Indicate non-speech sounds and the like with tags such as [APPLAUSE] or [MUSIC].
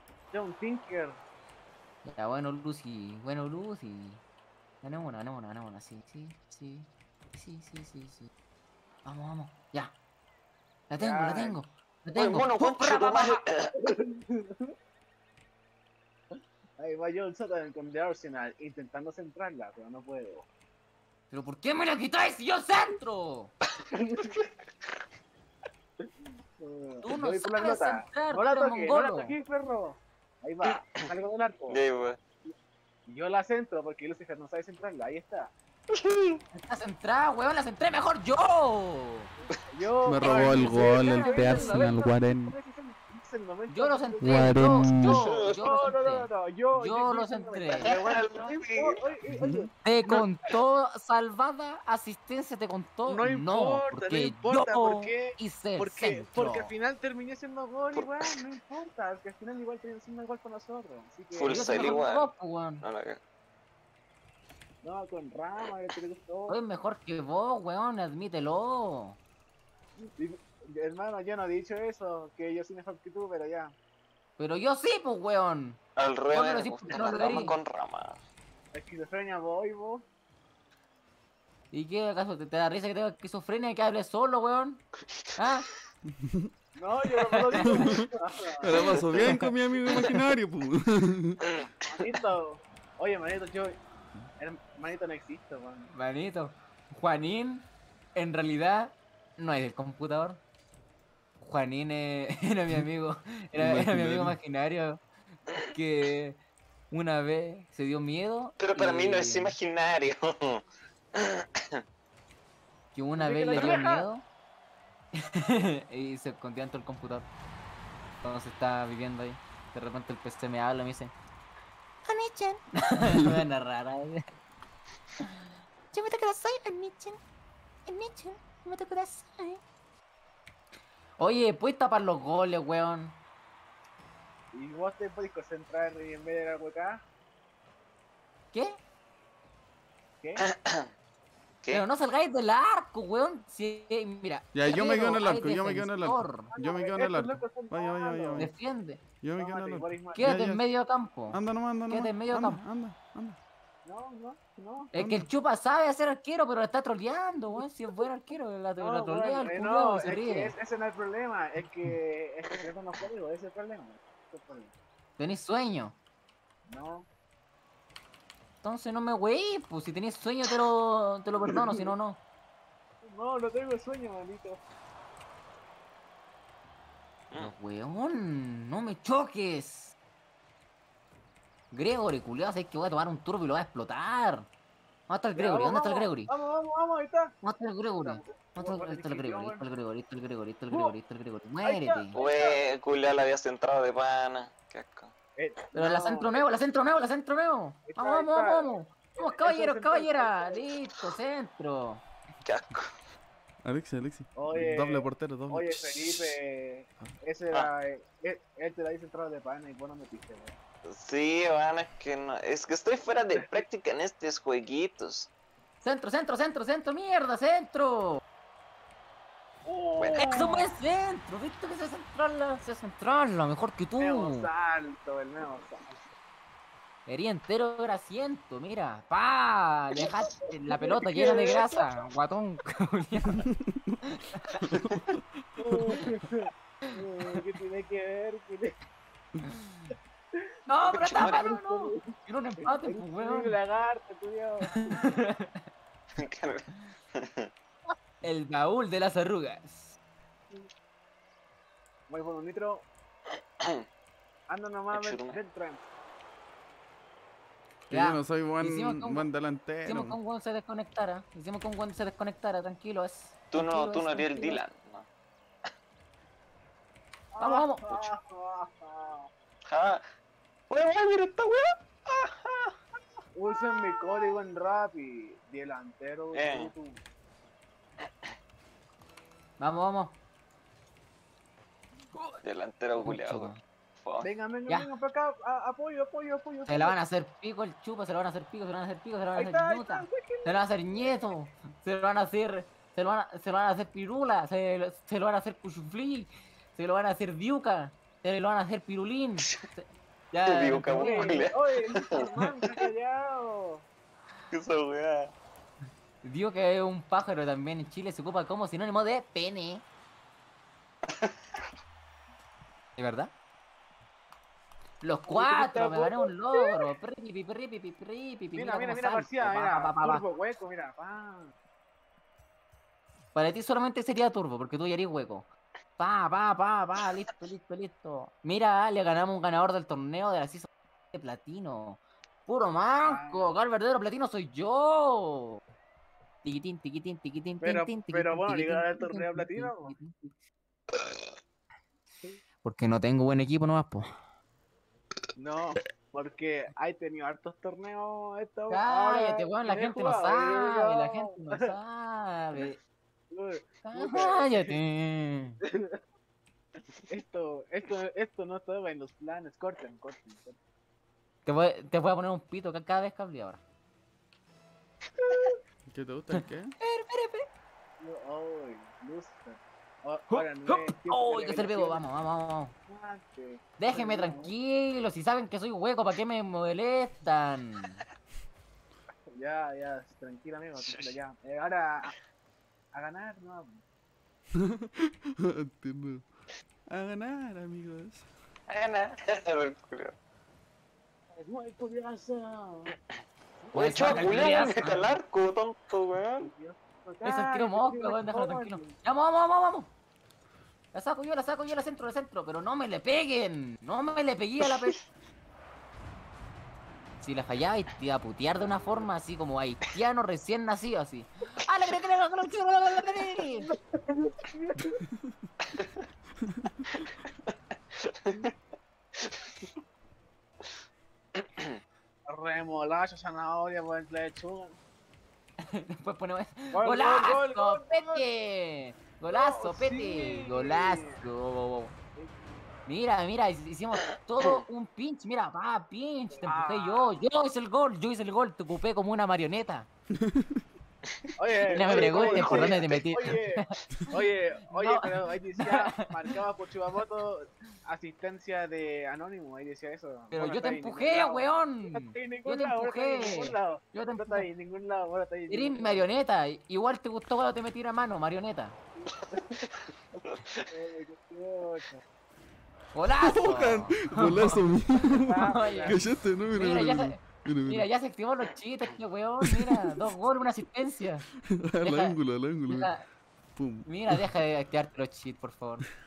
John Tinker. Ya, bueno, Lucy. Bueno, Lucy. Ganemos una, ganemos una, ganemos una. Sí, sí, sí. Sí, sí, sí, sí. Vamos, vamos. Ya. La tengo, la Ya. tengo. La Oye, tengo. mono, [LAUGHS] ¡Pum, conche tu pra, pa, pa, madre. Ahí va John Sutton con The Arsenal intentando centrarla, pero no puedo. ¿Pero por qué me la quitáis si yo centro? [LAUGHS] Tú no la sabes centrar, No la toques, no la mongolo. toques, perro. Ahí va, [COUGHS] salgo del arco. Yo la centro porque Lucifer no sabe centrarla. Ahí está. La centrada, weón, la centré mejor yo. Yo, Me robó el gol el de Arsenal, Guaren. Es el momento Yo lo de- centré, yo, Guarén. yo, yo No, no, no, no, yo, Yo lo hice el centré. momento. Pero bueno, [LAUGHS] oye, oye, oye, Te contó salvada, asistencia te contó. No importa, no porque importa, yo ¿por qué? hice Porque, porque al final terminé siendo gol igual, no importa, porque al final igual terminé siendo igual con nosotros. Así que, Full Yo sale igual. pues. No, la no, con Rama, que te gustó. Soy mejor que vos, weón, admítelo. Hermano, yo no he dicho eso, que yo soy mejor que tú, pero ya. Pero yo sí, pues, weón. Al gustan No verí. con rama. Esquizofrenia voy, vos. ¿Y qué acaso te, te da risa que tengo esquizofrenia y que hables solo, weón? [LAUGHS] ¿Ah? No, yo no lo digo. [LAUGHS] Me la paso bien con mi amigo imaginario, pu. manito. Oye, manito, yo. Manito no existe, man. Manito, Juanín, en realidad, no es del computador. Juanín eh, [LAUGHS] era mi amigo, [LAUGHS] era, era mi amigo imaginario que una vez se dio miedo. Pero para mí no es y- imaginario. [LAUGHS] Que una vez le dio miedo y se escondía dentro del computador. Cuando se estaba viviendo ahí. De repente el PC me habla y me dice: Onichan. Una rara. Yo me te kudasai, Onichan. Onichan, me te kudasai. Oye, ¿puedes tapar los goles, weón? ¿Y vos te podés concentrar y en vez de la hueca? ¿Qué? ¿Qué? [COUGHS] ¿Qué? Pero no salgáis del arco, weón. Si, mira. Ya, yo me quedo en el arco, yo me quedo en el arco. Yo me quedo en el arco. Vaya, vaya, vaya. Defiende. Yo me quedo en el arco. Quédate en medio campo. Anda nomás, anda Quédate en medio anda, campo. anda, anda. No, no, no. Es que el chupa sabe ser arquero, pero la está troleando, weón. Si es buen arquero, la, No, la trolea bueno, el culiao no, y se es que ríe. es- ese no es el problema, es que es que no juego, ese es el problema. ese es el problema. Tenés sueño. No, Entonces no me weí, pues si tenés sueño te lo, te lo perdono, si no, no. [LAUGHS] no, no tengo sueño, maldito. Pero weón, no me choques. Gregory, culiao, sabes que voy a tomar un turbo y lo voy a explotar. ¿Dónde está el Gregory? ¿Dónde vamos, está el vamos, Gregory? Vamos, vamos, vamos, ahí está. ¿Dónde está el Gregory? ¿Dónde está el- ahí está el vamos, Gregory? Está el Gregory, está el Gregory, está el Gregory, está el Gregory. Muérete. Wey, culia la había centrado de pana. Qué asco. Eh, Pero la centro nuevo, la centro nuevo, la centro nuevo. Vamos, vamos, vamos, vamos. Vamos, caballeros, caballera. Listo, centro. Qué asco. Alexi, Alexi. Oye, Doble portero, doble. Oye, Felipe, ese era, eh, eh, él te la dice entrada de pana y vos no metiste, weón. Sí, van, es que no. Es que estoy fuera de práctica en estos jueguitos. Centro, centro, centro, centro, mierda, centro. Bueno. Es un buen centro, viste que se centrala, se centrala, mejor que Nuevo tú. salto, el nuevo salto. Sería entero grasiento, mira. Pa, dejaste la pelota llena de grasa, guatón. [LAUGHS] [LAUGHS] ¿Qué tiene que ver? ¿Qué tiene- No, pero está malo, no. Quiero un empate, pues, un weón. lagarto, culiao. [LAUGHS] El baúl de las arrugas. Voy por un nitro. [COUGHS] Anda nomás. Que Ya, Yo no soy buen, con- buen delantero. Hicimos que un weón se desconectara. Hicimos que un weón se desconectara, tranquilo es. Tú no, tranquilo tú es, no eres el. Dylan. No. Vamos, vamos. Ah, ah, ah. Ah. Wey, mira esta weá. Usen mi código en Rappi. Delantero. Eh. tú. Vamos, vamos. Delantero. Fue. Venga, venga, Ya. venga para acá. a- apoyo, apoyo, apoyo. Se la van a hacer pico el chupa, se lo van a hacer pico, se lo van a hacer pico, se lo van a hacer está, se lo van a hacer nieto, se lo van a hacer, se lo van a, se lo van a hacer pirula, se, lo- se lo van a hacer cuchuflí, se lo van a hacer diuca, se lo van a hacer pirulín. se- ya, entendí. weón. Oye, oye. Man, callado. [LAUGHS] Esa weá. Diuca es un pájaro también en Chile, se ocupa como sinónimo de pene. [LAUGHS] ¿Es verdad? Los cuatro, me gané un logro. Pripi, pripi, pripi, Mira, mira, mira, García, mira. Turbo hueco, mira. Pa. Para ti solamente sería turbo, porque tú ya eres hueco. Pa, pa, pa, pa, listo, listo, listo. Mira, le ganamos un ganador del torneo de la season de platino. Puro manco, acá el verdadero platino soy yo. Tiquitín, tiquitín, tiquitín, Pero- tin, pero tiquitín, bueno, ¿le tiquitín, el tiquitín, torneo tiquitín, platino, po? tiquitín, tiquitín. Porque no tengo buen equipo nomás, po. No, porque hay tenido hartos torneos esta Cállate, weón, la gente no sabe, la gente no sabe. Cállate. Esto, esto, esto no estaba en los planes. Corten, corten, corten. Te voy, te voy a poner un pito ca- cada vez que hable ahora. [LAUGHS] ¿Qué te gusta el qué? Oh, Ahora no es ¡Oh, pegó! revelación. Vamos, vamos, vamos. Mate. Déjenme tranquilo, si saben que soy hueco, ¿para qué me molestan? Ya, ya, tranquilo, amigo. tranquilo, ya. Eh, ahora, a, a ganar, no. [LAUGHS] Entiendo. A ganar, amigos. [LAUGHS] El culiao. Es muy curioso. Oye, chaval, saca culiao, el arco, tonto, weón. Es el tiro mosca, weón, déjalo tranquilo. Vamos, vamos, vamos, vamos. La saco yo, la saco yo, la centro, la centro, pero no me le peguen. No me le pegué a la pe... Si la fallaba, te iba a putear de una forma así como haitiano recién nacido, así. ¡Ah, la que la Remolacha, zanahoria, buen lechuga. Después ponemos. Gol, gol, ¡Golazo, gol, gol, Pete! ¡Golazo, Pete! ¡Golazo! Mira, mira, hic- hicimos todo [COUGHS] un pinch. Mira, va, pinch. Te empujé Ah. yo. Yo hice el gol. Yo hice el gol. Te ocupé como una marioneta. [LAUGHS] Oye, [LAUGHS] No me preguntes por dónde te metí. Oye, oye, [LAUGHS] oye, No. pero ahí decía, marcaba por Chubamoto asistencia de Anónimo, ahí decía eso. Pero Bueno, yo te empujé, weón. No Yo ningún te lado, no empujé. Yo te No está empujé. ahí en ningún lado, bueno, está ahí en Eres ningún lado. marioneta. Igual te gustó cuando te metí la mano, marioneta. ¡Golazo! Golazo, [LAUGHS] Callaste, no, mira, Mira, mira, ya mira. se- Mira, Mira, mira. ya se activó los chistes, este weón. Mira, dos goles, una asistencia. [LAUGHS] Al deja- ángulo, al ángulo. mira. Deja- Pum. mira, deja de activarte los cheats, por favor.